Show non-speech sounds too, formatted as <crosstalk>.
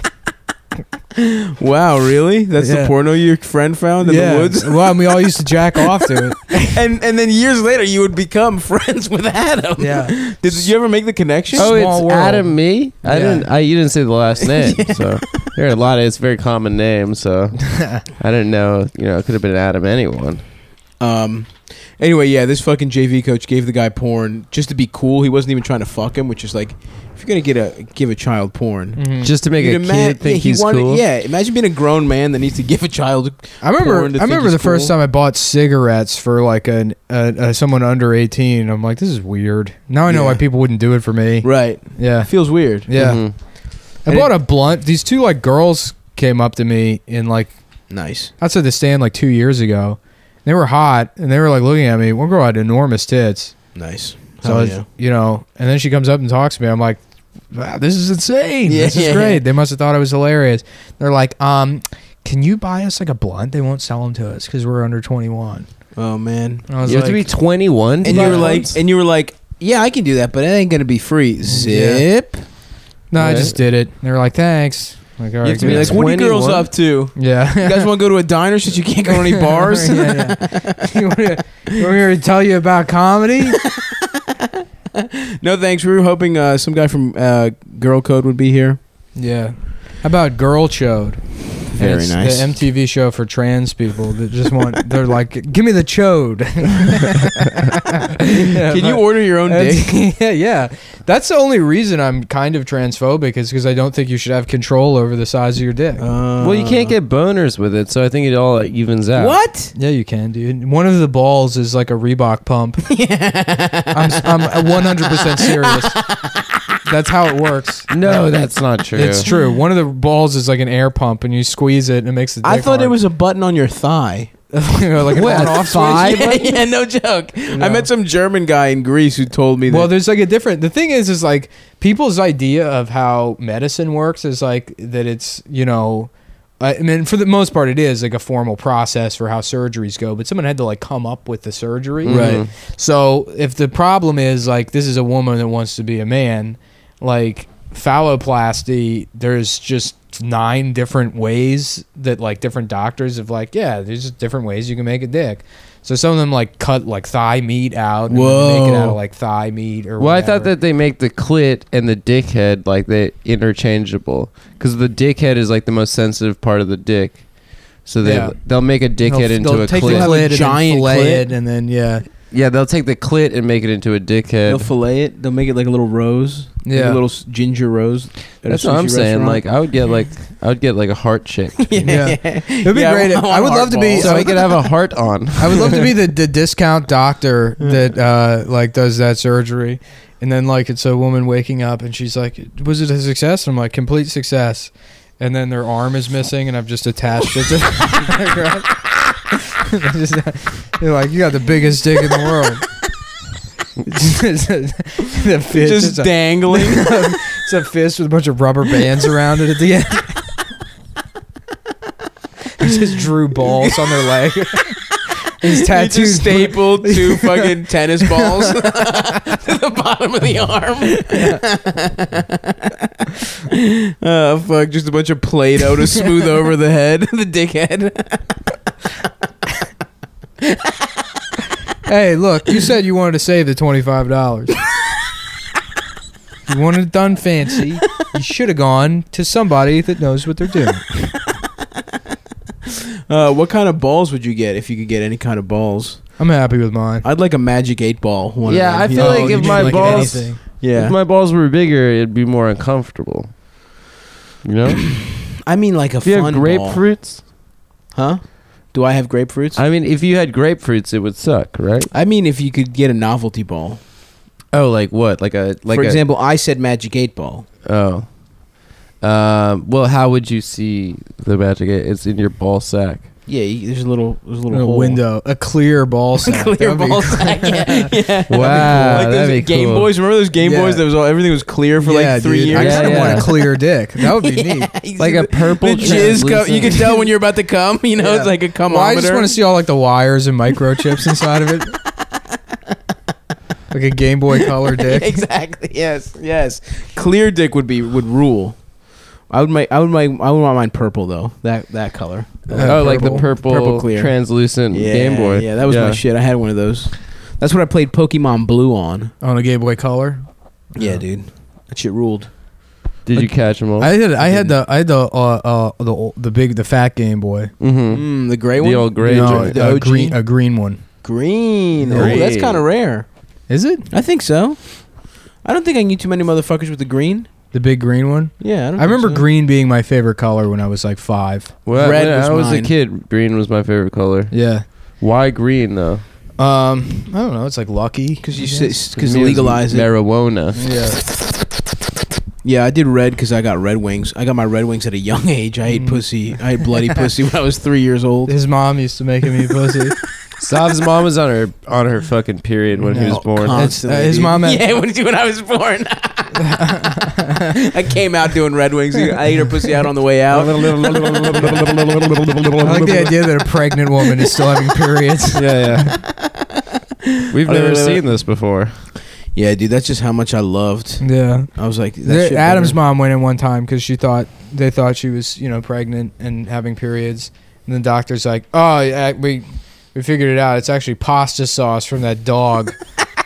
Wow, really? That's the Yeah. porno your friend found in the woods. <laughs> Well, and we all used to jack off to it. and and then years later, you would become <laughs> friends with Adam. Yeah. Did you ever make the connection? Oh, Small it's world. Adam me. I Yeah. didn't. I you didn't say the last <laughs> name, so there are a lot of. It's a very common name, <laughs> so I didn't know. You know, it could have been Adam anyone. Um. Anyway, yeah, this fucking JV coach gave the guy porn just to be cool. He wasn't even trying to fuck him, which is like, if you're gonna get a give a child Mm. porn, Mm-hmm. Just to make you'd a ima- kid think yeah, he he's wanted- cool. Yeah, imagine being a grown man that needs to give a child. I remember. porn to I think remember it's the first cool. time I bought cigarettes for like an uh, uh, someone under eighteen. I'm like, this is weird. Now I know Yeah. why people wouldn't do it for me. Right, Mm-hmm. Yeah, it feels weird. yeah. Mhm. I bought a blunt. These two like girls came up to me in like Nice. outside the stand like two years ago. They were hot and they were like looking at me. One girl had enormous tits. Nice. So I Oh, was- yeah. you know, and then she comes up and talks to me. I'm like, wow, this is insane. Yeah, this is yeah, great. yeah. They must have thought I was hilarious. They're like, um, can you buy us like a blunt? They won't sell them to us because we're under 21. Oh man. And I was You have like, to be 21. to And you buy were like, ones? and you were like, yeah, I can do that, but it ain't gonna be free. Zip. no, I Yeah. just did it. And they were like, thanks. I'm like, all You right, have to Be be good. like, what are you girls 21? up to? <laughs> yeah. You guys <laughs> want to go to a diner since you can't go to any bars? yeah, yeah. you want me to- you want me to tell you about comedy? <laughs> no thanks. We were hoping uh, some guy from uh, Girl Code would be here. yeah. How about girl chode? Very And it's nice. The MTV show for trans people that just want. they're like, give me the <laughs> chode. <laughs> Can you order your own dick? <laughs> yeah, yeah. That's the only reason I'm kind of transphobic is because I don't think you should have control over the size of your dick. Uh, Well, uh, you can't get boners with it, so I think it all evens out. What? yeah, you can, dude. One of the balls is like a <laughs> Reebok pump. I'm, I'm 100% serious. That's how it works. No, that's not true. It's true. One of the balls is like an air pump, and you squeeze it, and it makes the. Dick I thought hard. it was a button on your thigh. You Oh, know, <laughs> like an What, on-off switch. <laughs> yeah, <laughs> yeah, no joke. I No. met some German guy in Greece who told me that. Well, there's like a different. The thing is, is like people's idea of how medicine works is like that it's you know, I I mean for the most part it is like a formal process for how surgeries go, but someone had to like come up with the surgery, Right. So if the problem is like this is a woman that wants to be a man, like phalloplasty, there's just nine different ways that like different doctors have like yeah, there's just different ways you can make a dick. So some of them like cut like thigh meat out, and then make it out Whoa. of like thigh meat or. Well, I whatever. thought that they make the clit and the dickhead like they interchangeable because the dickhead is like the most sensitive part of the dick. So they Yeah. they'll make a dickhead into a take clit. The clit Have a giant giant fillet clit? it, and then yeah, yeah, they'll take the clit and make it into a they'll dickhead. fillet it. They'll make it like a little rose. like a Yeah. little s- ginger rose. at a That's what I'm sushi saying. restaurant. Like I would get like I would get like a heart chick. Yeah. it'd <laughs> be Yeah, great. I I, want would hard love to be. balls. so I could have a heart <laughs> on. I would love to be the, the discount doctor that uh, like does that surgery, and then like it's a woman waking up and she's like, "Was it a success?" And I'm like, "Complete success," and then their arm is missing, and I've just attached it to. They <laughs> just, they're like, "You got the biggest dick in the world." <laughs> The <laughs> fist- just it's a- dangling. <laughs> it's a fist Um, with a bunch of rubber bands around it at the end. <laughs> he just drew balls on their leg. His <laughs> Tattoo tattooed stapled <laughs> to fucking tennis <laughs> balls to the bottom of the <laughs> arm. uh, fuck, just a bunch of Play-Doh to <laughs> smooth over the head, the dickhead. Hey, look, you said you wanted to save the twenty-five dollars. you wanted it done fancy. You should have gone to somebody that knows what they're doing. <laughs> Uh, what kind of balls would you get if you could get any kind of balls? I'm happy with mine. I'd like a magic eight ball. One Yeah, of them, I you feel know? like you if just my like balls- anything. yeah. If my balls were bigger, it'd be more uncomfortable. You know, if I mean, like a you fun have ball. grapefruits, huh? Do I have grapefruits? I, I mean, if you had grapefruits, it would suck, right? mean, if you could get a novelty ball. Oh, like what? Like a like For a, example, I said magic eight ball. Oh. Um, well, how would you see the magic? Eight? It's in your ball sack. Yeah, you, there's a little, there's a little A hole. window, a <laughs> clear ball sack. clear That would be ball sack. <laughs> Yeah, yeah. Wow, like that'd those be Game cool. Boys. Remember those Game Yeah. Boys? That was all. Everything was clear for Yeah, like three dude, I years. Yeah, kind of <laughs> want yeah. a clear dick. That would be neat. Like a purple the jizz. Co- you translucent- can tell when you're about to come. You know, Yeah. it's like a come Well, I just <laughs> want to see all like the wires and microchips inside of it. like a Game Boy Color dick. exactly. Yes. Yes. Clear dick would be would rule. I would make. I would make. I would want mine purple though. That that color. Uh, oh, like the purple- purple, purple clear. translucent Yeah, Game Boy. Yeah, that was my shit. I had one of those. That's what I played Pokemon Blue on. On a Game Boy Color. Yeah, dude. That shit ruled. Did you catch them all? I had I had the I had the uh, uh the ol- the big the fat Game Boy. mm-hmm. Mm, the gray The one. old gray No, joint. the a OG? green a green one. green. Oh, Green. that's kind of rare. Is it I think so. I don't think I can get too many motherfuckers with the green. the big green one? Yeah, I, don't I remember green. green being my favorite color when I was like five. Well, Red when was I was mine. a kid, green was my favorite color. Yeah. Why green though? Um. I don't know. It's like lucky Because I you guess. because me, was legalize it. <laughs> marijuana. Yeah. Yeah, I did red because I got red wings. I got my red wings at a young age. I ate Mm. pussy. I ate bloody pussy when I was three years old. His mom used to make him eat pussy. Sav's mom was on her on her fucking period when he No, was born. <laughs> con- Constantly, Uh, his dude. mom had- yeah, when, when I was born, <laughs> I came out doing red wings. I ate her pussy out on the way out. I like the idea that a pregnant woman is still having periods. <laughs> yeah, yeah. We've Oh, never wait, wait, seen this <laughs> before. Yeah, dude, that's just how much I loved. Yeah. I was like, The- that shit Adam's better- mom went in one time because she thought they thought she was you know pregnant and having periods, and the doctor's like, <laughs> "Oh, yeah, we we figured it out. It's actually pasta sauce from that dog."